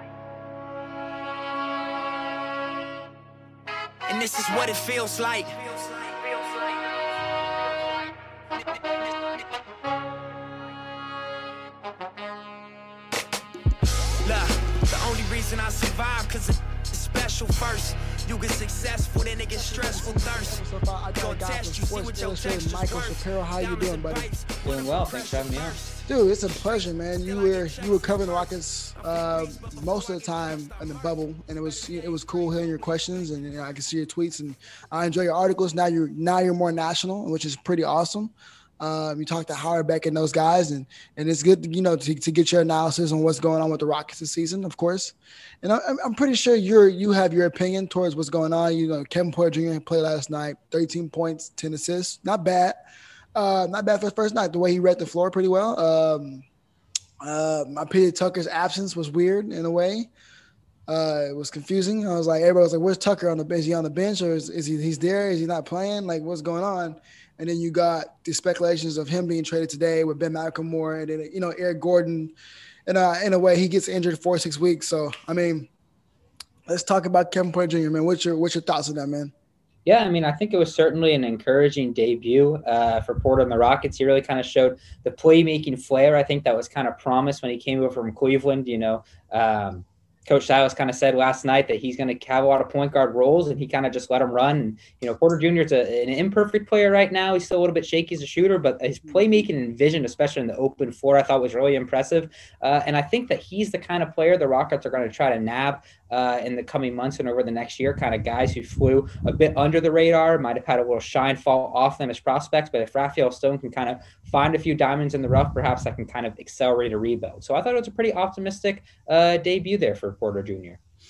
And this is what it feels like. Look, the only reason I survive cause it's special first. You get successful, then it gets stressful thirst. So far, I got Gonna guy test from you, see Sports what your Illustrated, texture's Michael worth. Shapiro. How you doing, buddy? Doing well. Thanks for having me on. Dude, it's a pleasure, man. You were you were covering the Rockets uh, most of the time in the bubble, and it was it was cool hearing your questions, and you know, I can see your tweets, and I enjoy your articles. Now you're now you're more national, which is pretty awesome. Um, you talked to Howard Beck and those guys, and and it's good, you know, to, to get your analysis on what's going on with the Rockets this season, of course. And I, I'm pretty sure you're you have your opinion towards what's going on. You know, Kevin Porter Jr. played last night, 13 points, 10 assists, not bad. Uh, not bad for his first night. The way he read the floor pretty well. Um, uh, my PJ Tucker's absence was weird in a way. Uh, it was confusing. I was like, everybody was like, "Where's Tucker on the bench? Is he on the bench or is, is he he's there? Is he not playing? Like, what's going on?" And then you got the speculations of him being traded today with Ben McLemore, and then you know Eric Gordon. And uh, in a way, he gets injured four or six weeks. So I mean, let's talk about Kevin Porter Jr. Man, what's your what's your thoughts on that, man? Yeah, I mean, I think it was certainly an encouraging debut uh, for Porter and the Rockets. He really kind of showed the playmaking flair. I think that was kind of promised when he came over from Cleveland. You know, um, Coach Silas kind of said last night that he's going to have a lot of point guard roles, and he kind of just let him run. And you know, Porter Jr. is a, an imperfect player right now. He's still a little bit shaky as a shooter, but his playmaking and vision, especially in the open floor, I thought was really impressive. Uh, and I think that he's the kind of player the Rockets are going to try to nab uh, in the coming months and over the next year. Kind of guys who flew a bit under the radar, might have had a little shine fall off them as prospects. But if Rafael Stone can kind of find a few diamonds in the rough, perhaps that can kind of accelerate a rebuild. So I thought it was a pretty optimistic uh, debut there for Porter Jr.